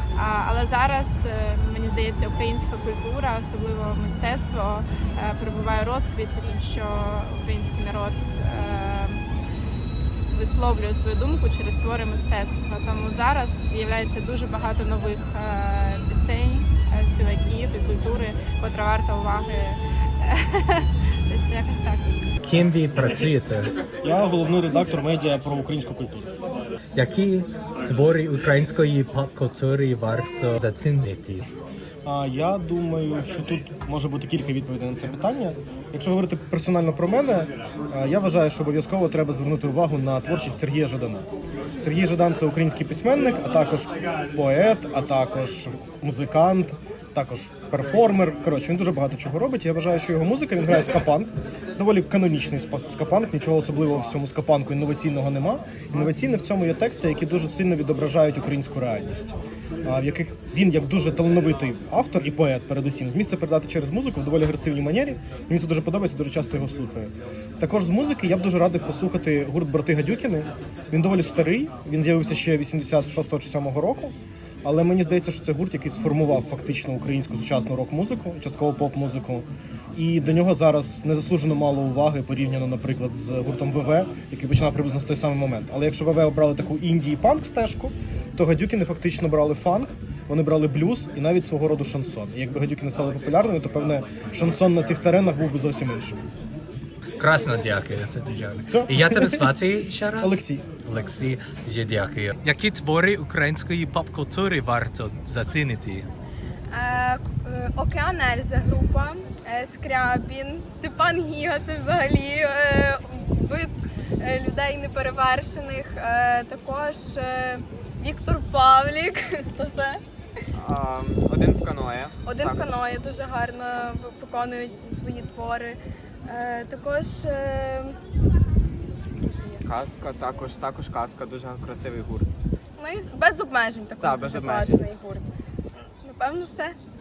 Але зараз е, мені здається, українська культура, особливо мистецтво, е, перебуває розквіті, тому що український народ е, висловлює свою думку через твори мистецтва. Тому зараз з'являється дуже багато нових пісень, співаків і культури, котра варта уваги. Десь якось так. Ким ви працюєте? Я головний редактор медіа про українську культуру. Які твори української поп-культури варто зацінити? А я думаю, що тут може бути кілька відповідей на це питання. Якщо говорити персонально про мене, я вважаю, що обов'язково треба звернути увагу на творчість Сергія Жадана. Сергій Жадан це український письменник, а також поет, а також музикант, також перформер. Коротше, він дуже багато чого робить. Я вважаю, що його музика він грає скапанк, доволі канонічний скапанк. Нічого особливого в цьому скапанку інноваційного нема. Інноваційне в цьому є тексти, які дуже сильно відображають українську реальність, в яких він, як дуже талановитий автор і поет, передусім, зміг це передати через музику в доволі агресивній манері. Мені це дуже подобається, дуже часто його слухаю. Також з музики я б дуже радив послухати гурт Брати Гадюкіни. Він доволі старий. Він з'явився ще 86-го чи 7-го року. Але мені здається, що це гурт, який сформував фактично українську сучасну рок-музику, частково поп-музику. І до нього зараз незаслужено мало уваги порівняно, наприклад, з гуртом ВВ, який починав приблизно в той самий момент. Але якщо ВВ обрали таку інді панк стежку, то гадюкіни фактично брали фанк, вони брали блюз і навіть свого роду шансон. І якби гадюкіни стали популярними, то певне шансон на цих теренах був би зовсім іншим. Красно дякую. Це дуже. І я тебе звати ще раз? Олексій. Олексій, дуже дякую. Які твори української поп-культури варто зацінити? Е, е, Океан Ельза група, е, Скрябін, Степан Гіга, це взагалі вид людей неперевершених. Також Віктор Павлік, Один в каное. один в Так. каної дуже гарно виконують свої твори. Е, Також е, Казка, також, також казка, дуже красивий гурт. і без обмежень також Так, без дуже обмежень. класний гурт. Напевно, все.